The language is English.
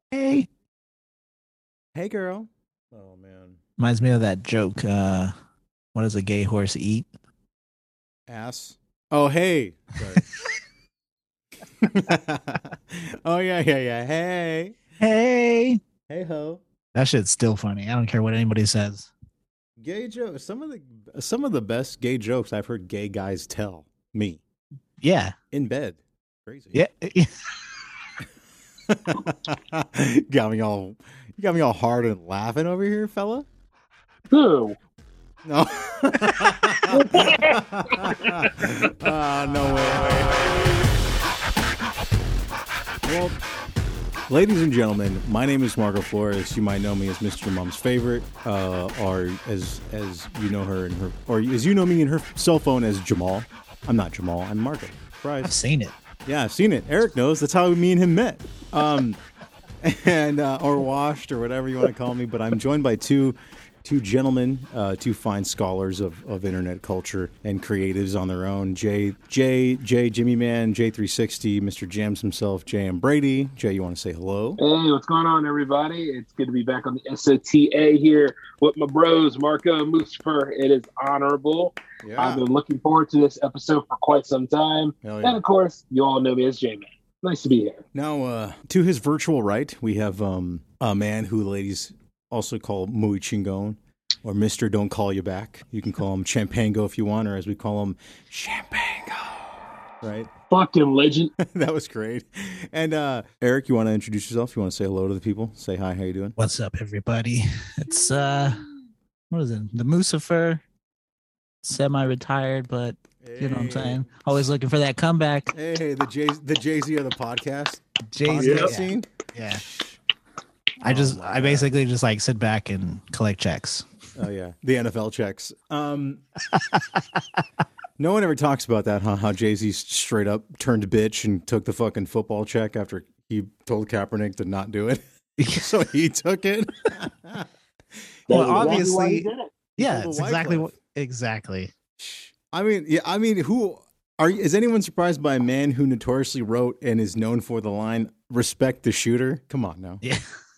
Hey, Hey, girl. Oh man, reminds me of that joke. Uh, what does a gay horse eat? ass. Oh hey. Sorry. oh yeah, yeah, yeah. Hey, Hey, hey ho. that shit's still funny. I don't care what anybody says. Gay jokes. Some of the some of the best gay jokes I've heard gay guys tell me Yeah, in bed. Crazy. yeah. got me all. You got me all hard and laughing over here, fella. Who? No. Ah, no way. Well, ladies and gentlemen, my name is Marco Flores. You might know me as Mr. Mom's favorite, uh, or as as you know her in her, or as you know me in her cell phone as Jamal. I'm not Jamal. I'm Marco. I've Surprise. seen it. Yeah, I've seen it. Eric knows. That's how me and him met. Um, and uh, or washed or whatever you want to call me. But I'm joined by two two gentlemen, uh, two fine scholars of, of internet culture and creatives on their own. Jay Jay Jay Jimmy Man J three sixty Mr. Jams himself J M Brady. Jay, you want to say hello? Hey, what's going on, everybody? It's good to be back on the SOTA here with my bros, Marco and Mustafa. It is honorable. I've been looking forward to this episode for quite some time. Hell And Oh, yeah. of course, you all know me as J Man. Nice to be here. Now, uh, to his virtual right, we have um, a man who ladies also call Muy Chingon or Mr. Don't Call You Back. You can call him Champango if you want, or as we call him, Champango. Right? Fucking legend. that was great. And uh, Eric, you want to introduce yourself? You want to say hello to the people? Say hi. How you doing? What's up, everybody? It's uh, what is it? The Mucifer, semi-retired, but you know what I'm saying. Always looking for that comeback. Hey, the Jay the Jay Z of the podcast, Jay podcast scene. Yeah. Oh, I just, I basically just like sit back and collect checks. Oh yeah, the NFL checks. Um, no one ever talks about that, huh? How Jay Z straight up turned bitch and took the fucking football check after he told Kaepernick to not do it, so he took it. Well, That is exactly why obviously- he did it. Yeah, Well, it's Wyclef. exactly what, exactly. I mean, yeah, I mean, who are? Is anyone surprised by a man who notoriously wrote and is known for the line "respect the shooter"? Come on now. Yeah.